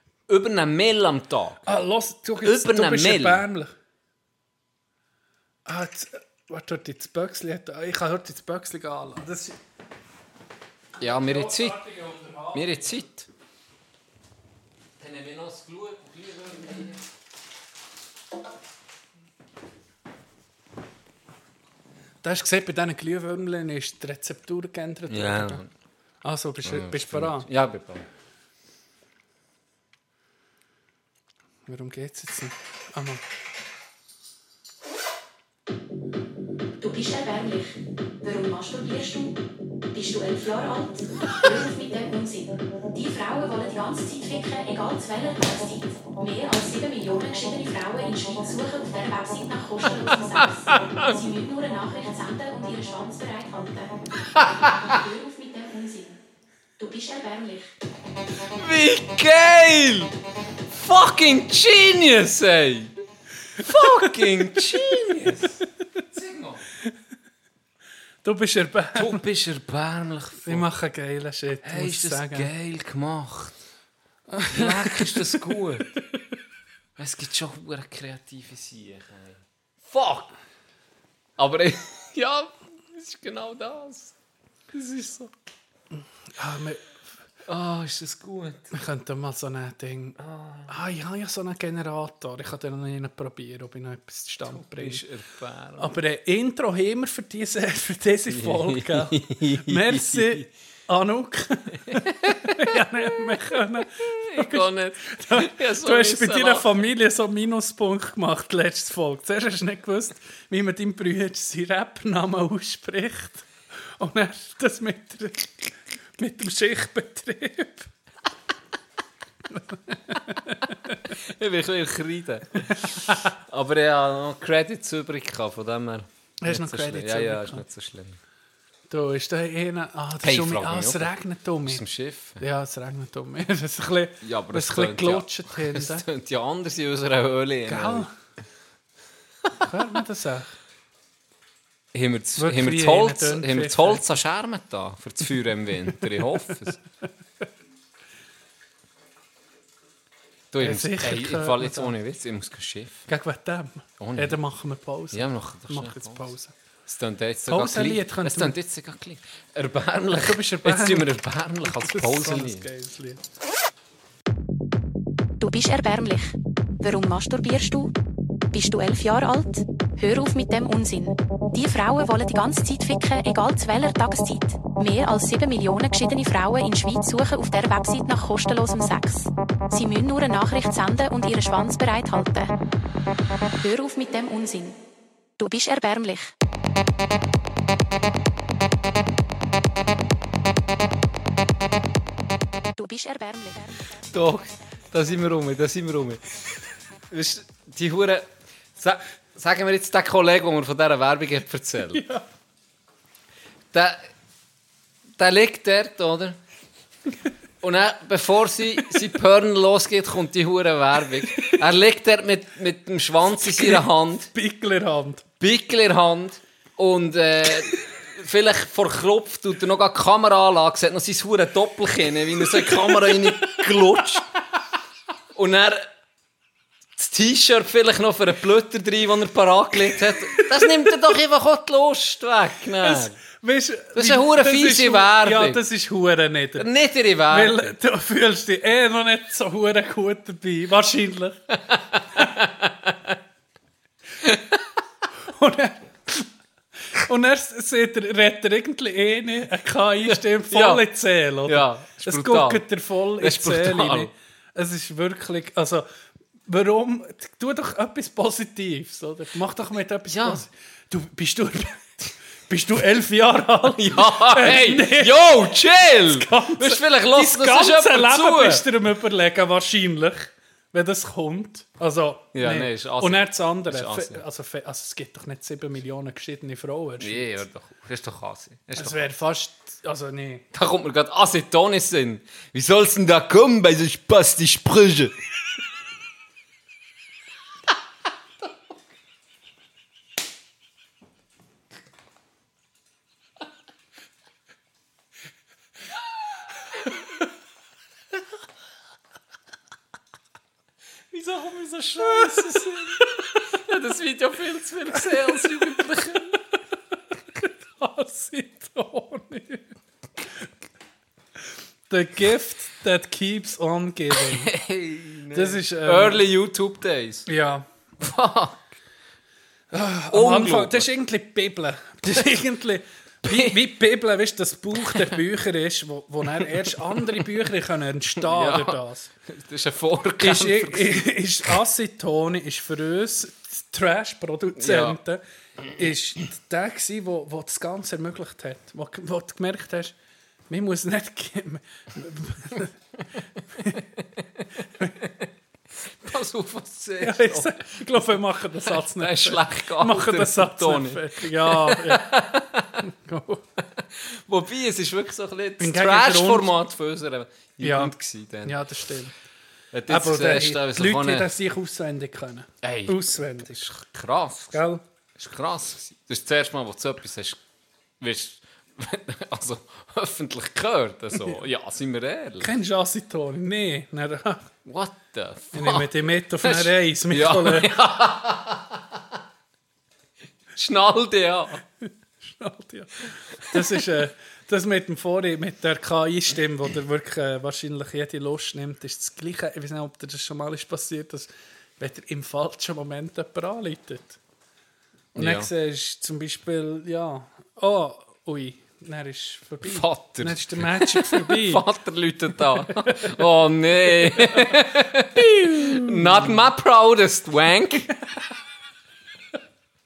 über eine Mail am Tag. all- Ah, los, du, jetzt, über du eine bist Mail. erbärmlich. Ah, jetzt, äh, warte, dort ins Böxli. hat- ah, Ich kann dort ins Böxli gehen. lassen. Das ist Ja, wir haben Zeit. Wir haben Zeit. Dann haben wir noch das Glut und Glühwein. Du hast gesehen, bei diesen Glühwürmchen ist die Rezeptur geändert Ja, worden. Also, bist, du bist du voran? ja, bin bereit. Warum geht es jetzt nicht? Ah, Mann. Du bist erbärmlich. Warum masturbierst du? Bist du elf Jahre alt? Hör auf mit dem Unsinn. Die Frauen wollen die ganze Zeit ficken, egal zu welcher Jahreszeit. Mehr als 7 Millionen geschiedene Frauen in der Schweiz suchen auf der Website nach kostenlosem Sex. Sie müssen nur eine Nachricht senden und ihren Schwanz bereit halten. Hör auf mit dem Unsinn. Du bist erbärmlich. Wie geil! Fucking genius, ey! Fucking genius! Sag mal. Du bist erbärmlich. Du bist erbärmlich. Ich mache geilen Shit, Hey, muss ich ist das sagen. geil gemacht. Leck, ist das gut. Es gibt schon hure kreative Sachen. ey. Fuck! Aber ich- ja, es ist genau das. Das ist so. Ah, wir, Ah, ist das gut. wir könnten mal so ein Ding... Ah, ich habe ja so einen Generator. Ich kann den noch nicht probieren, ob ich noch etwas zustande bringe. Ist erbärmlich. Aber ein Intro haben wir für diese, für diese Folge. gell? Merci, Anouk. ja, nicht mehr können. Ich kann nicht. Ja, so Du hast müssen bei deiner lachen. Familie so einen Minuspunkt gemacht, die letzte Folge. Zuerst hast du nicht gewusst, wie man deinem Bruder seinen Rapnamen ausspricht. Und dann das mit, der, mit dem Schichtbetrieb. Ich bin ein bisschen kreiden. Aber ich habe noch Credits übrig gehabt, von dem her. Nicht Hast du noch so Credits schlimm. Ja, ja, übrig ist nicht so schlimm. Da ist da einer. Ah, das Hey, ist um mich. frag mich Ah, es auch. regnet um Aus dem mich. Schiff. Ja, es regnet um mich. Es ist ein bisschen, Ja, aber es es ist ein bisschen tönt ja. gelutscht Es hinten. tönt ja anders in unserer Höhle. Gell? Hört man das auch? Haben wir das, haben Wirklich wir das Holz, rein, haben tönt wir das vielleicht. Holz an Schermen da für das Feuer im Winter? Ich hoffe es. Du, ich Ja, muss, sicher ey, ich gehört fall man jetzt das. ohne Witz, ich muss kein Schiff. Gegen wegen dem? Oh nein. ja, dann machen wir Pause. Ja, wir machen doch wir machen schnell jetzt Pause. Pause. Es tönt jetzt sogar Pausenlied gleich. könnten Es tönt wir- jetzt sogar gleich. Erbärmlich. Du bist Jetzt tun wir erbärmlich. erbärmlich als Das ist so ein Pausenlied. geiles Lied. Du bist erbärmlich. Warum masturbierst du? Bist du elf Jahre alt? Hör auf mit dem Unsinn. Die Frauen wollen die ganze Zeit ficken, egal zu welcher Tageszeit. Mehr als sieben Millionen geschiedene Frauen in der Schweiz suchen auf der Website nach kostenlosem Sex. Sie müssen nur eine Nachricht senden und ihren Schwanz bereit halten. Hör auf mit dem Unsinn. Du bist erbärmlich. Du bist erbärmlich. Doch, da sind wir rum, da sind wir rum. Weißt du, die Hure. Sa sagen wir jetzt den Kollegen, der mir von dieser Werbung hat erzählt ja. der, der liegt dort, oder? Und dann, bevor sie, sie Pörn losgeht, kommt die hure Werbung. Er liegt dort mit, mit dem Schwanz in seiner Hand. Picklerhand. Pickel in der Hand und äh, vielleicht vor Klopf tut er noch eine Kamera anlegen, sieht noch sein hure Doppelkinn, wie er so in die Kamera reinglutscht. Und er das T-Shirt vielleicht noch für einen Blötter drin, den er parat gelegt hat. Das nimmt er doch einfach auch die Lust weg. Nein. Weißt, Das ist eine hure fiese Werbung. Ja, das ist hure nieder. Nicht ihre Welt. Weil du fühlst dich eh noch nicht so hure gut dabei. Wahrscheinlich. und dann, und dann sieht er, redet er irgendwie eh nicht. Eine KI stimmt voll Ja. in die Seele, oder? Ja, ist es brutal. guckt er voll in die Das ist Seele. brutal. rein. Es ist wirklich, also, warum, tu doch etwas Positives, oder? Mach doch mit etwas Ja. Positives. Du, bist du, bist du elf Jahre alt? Äh, Ja, hey, Nee. yo, chill! Ganze- Weißt, vielleicht lässt Dein das ganze jemand Leben zu. bist du am überlegen, wahrscheinlich, wenn das kommt. Also, Ja, nee. nee, ist Assi. Und dann das andere. Ist Assi. Fe- Also, fe- also es gibt doch nicht 7 Millionen geschiedene Frauen. Nee, hör doch auf. Das ist doch Assi. Das ist Es doch wäre fast... Also nee. Da kommt mir gerade Acetonis hin. Wie soll's denn da kommen bei so spasti Sprüche? Wieso kommen wir so scheiße habe das Video viel zu viel gesehen als Jugendlicher. Acetone. The gift that keeps on giving. Hey, nee. Das ist. ähm, Early YouTube Days. Ja. Fuck. Am Unglaublich. Anfang, das ist irgendwie die Bibel. Das ist irgendwie. Wie, wie die Bibel, weißt du, das Buch der Bücher ist, wo, wo dann erst andere Bücher können entstehen Ja. durch das. Das ist ein Vorkämpfer. Ist, eh- ist, ist Acetone ist für uns die Trash-Produzenten ist der gsi, wo, wo das Ganze ermöglicht hat, wo, wo du gemerkt hast, man muss nicht geben. Pass auf, was du Ja, siehst. ich sag- ich glaube, wir machen den Satz Der ist nicht. schlecht Wir gealtert, machen den Satz Toni. nicht fertig. Ja, ja. Wobei, es ist wirklich so ein bisschen Im das Gegengrund- Trash-Format für unsere Ja. Jugend. gewesen dann. ja, das stimmt. Wenn du jetzt Aber der, siehst, die da, wie Leute so kann- hätten sich auswendig können. Ey. Auswendig. Krass. gewesen. Gell? Das war krass. gewesen. Das ist das erste Mal, wo du so etwas hast, wirst, also öffentlich gehört. Also, ja, sind wir ehrlich. Kennst du Acetone? Nein. Dann- Ich What the fuck? nehme dich mit auf eine Das- Reise, mein Ja. Kollege. Schnall dich an. Ja. Das ist äh, das mit dem Vorhin, mit der KI-Stimme, wo dir wirklich äh, wahrscheinlich jede Lust nimmt, ist das Gleiche. Ich weiß nicht, ob dir das schon mal ist passiert, dass wenn dir im falschen Moment jemand anleitet. Und Ja. dann siehst du zum Beispiel, ja, oh, ui, dann ist vorbei. Vater. Dann ist der Magic vorbei. Vater läutet an. Oh nee. Not my proudest wank.